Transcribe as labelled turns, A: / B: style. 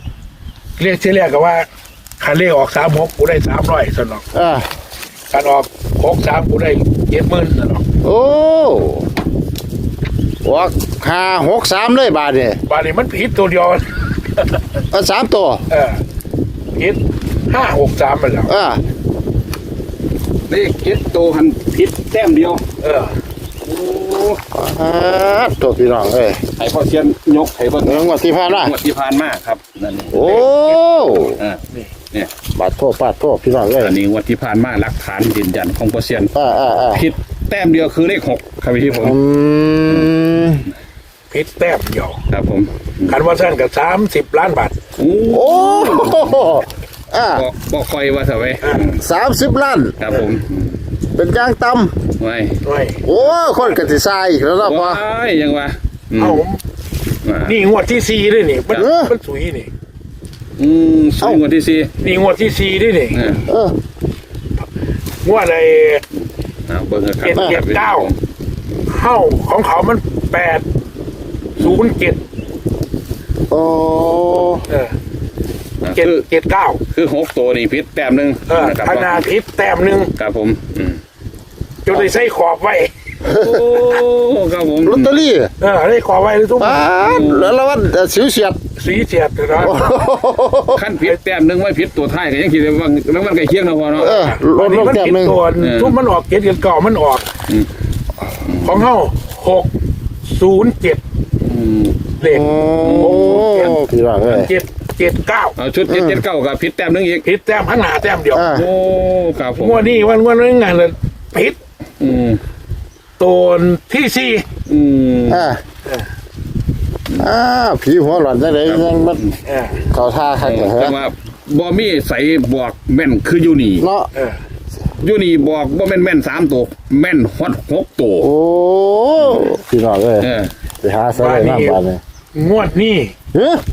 A: เรียกที่แรกก็ว่าคันเลขออกสามหกกูได้สามร้อยสนอก
B: อะ
A: การออกหกสามกูได้เจ็ดหมื่นสนอก
B: โอ้วักห้าหกสามเลยบาทเนี่ย
A: บานนี้มันผิดตัวเดียว
B: เออสามตัว
A: เออผิดห้าหกสามไปแล้ว
B: อะ
C: เลขเจ็ดโตวหันพิษแต้มเดียว
A: เออ
C: โอ้
B: อ่าตัวพี่น้องเอ้ย
C: ไห้พ่อเชียนยกไห้เบิ้ง
B: เรื่องวันที่ผ่านมา
C: งวดที่ผ่านมาครับนั่นนี่
B: โอ้
C: อ่า เนี่ย
B: บาดโทษบาดโทษพี่น้องเอ้ย
C: อันนี้งวดที่ผ่านมาหลักฐานยืนยันของพ่อเชียน
B: อ่าอ่าอ่า
C: ผิดแต้มเดียวคือเลขหกครับพี่ผม
B: อืม
A: ผิดแต้มเดียว
C: ครับผม
A: คันว่าสั้นกับสามสิบล้านบาท
C: โอ้
B: โอ้อ่า
C: บอกบอกคอยว่าเถอะไว้
B: สามสิบล้าน
C: ครับผม
B: เป็นกลางต่
C: ไว้
A: ไว้ำ
B: โอ้คนกติทรายอีกแล้วล่ะพ่อ
C: ว้ายยังว่าอืม
A: เอา
C: ว่า
A: นี่งวดที่สี่ด้วยนี่มัน
B: เออ
A: มันสุยนี่
C: อืมสูงกว่าที่สี่
A: นี่งวดที่สี่ด้วยนี่
C: เออ
B: เออ ง
A: วดไอ้
C: เอาเบิ่งกันครับ
A: เจ็ดเจ็ดเก้าเข้าของเขามันแปดศูนย์เจ็ด
B: โอ้
A: เออ
C: อ่า
A: เจ็ด
C: คือ
A: เจ็ดเก้า
C: คือหกตัวนี่พิษแต้มหนึ่ง
A: เออ
C: นะครับ
A: พนาทิพย์แต้มหนึ่ง
C: ครับผมอืม
A: จนได้ใส่ขอบไว้
C: โอ้ครับผม
B: ลอตเตอรี่
A: เออได้ขอบไว้หรือทุก
B: ป้าดแล้วละวันสิวเสียด
A: สีเสียดนะ
C: ขั้นพิษแต้มหนึ่งไม่พิษตัวท้ายก็ยังคิดว่าแล้วมันใกล้เคียงนะพอเนาะ
B: เออลดลง
A: มัน
B: แต้ม
A: ผิด
B: หนึ่ง
A: ตัว
C: เออ
A: ทุกมันออกเจ็ดเจ็ดเก้ามันออก
C: อืม
A: ของเขาหกศูนย์เจ็ด
C: อืม
A: เลข
B: โอ้พี่น้องเอ้ย
A: เจ็ดเจ็ดเก้า
C: เอาชุดเจ็ดเจ็ดเก้ากับพิษแต้มหนึ่งอีก
A: ผิดแต้มข้างหน้าแต้มเดียว
B: อ่า
C: โอ้ครับผม
A: งวดนี้วันวันนึงงานเลยผิด
C: อืม
A: ตัวที่สี่
C: อืม
B: อ่าอ่าผีหัวหลอนจังไดยังมัน
A: เออ
B: เข้าท่าคักเหรอ
C: แต่
B: ฮะ
C: ว่าบอมีใส่บอกแม่นคืออยู่นี่
B: เนาะ
A: เออ
C: อยู่นี่บอกบ่แม่นแม่นสามตัวแม่นฮอดหกตัว
B: โอ้พี่น้องเอ้ย
C: เออ
B: ไปหาซะเลยน้ำบานเลย
A: งวดนี้
B: เฮ้ย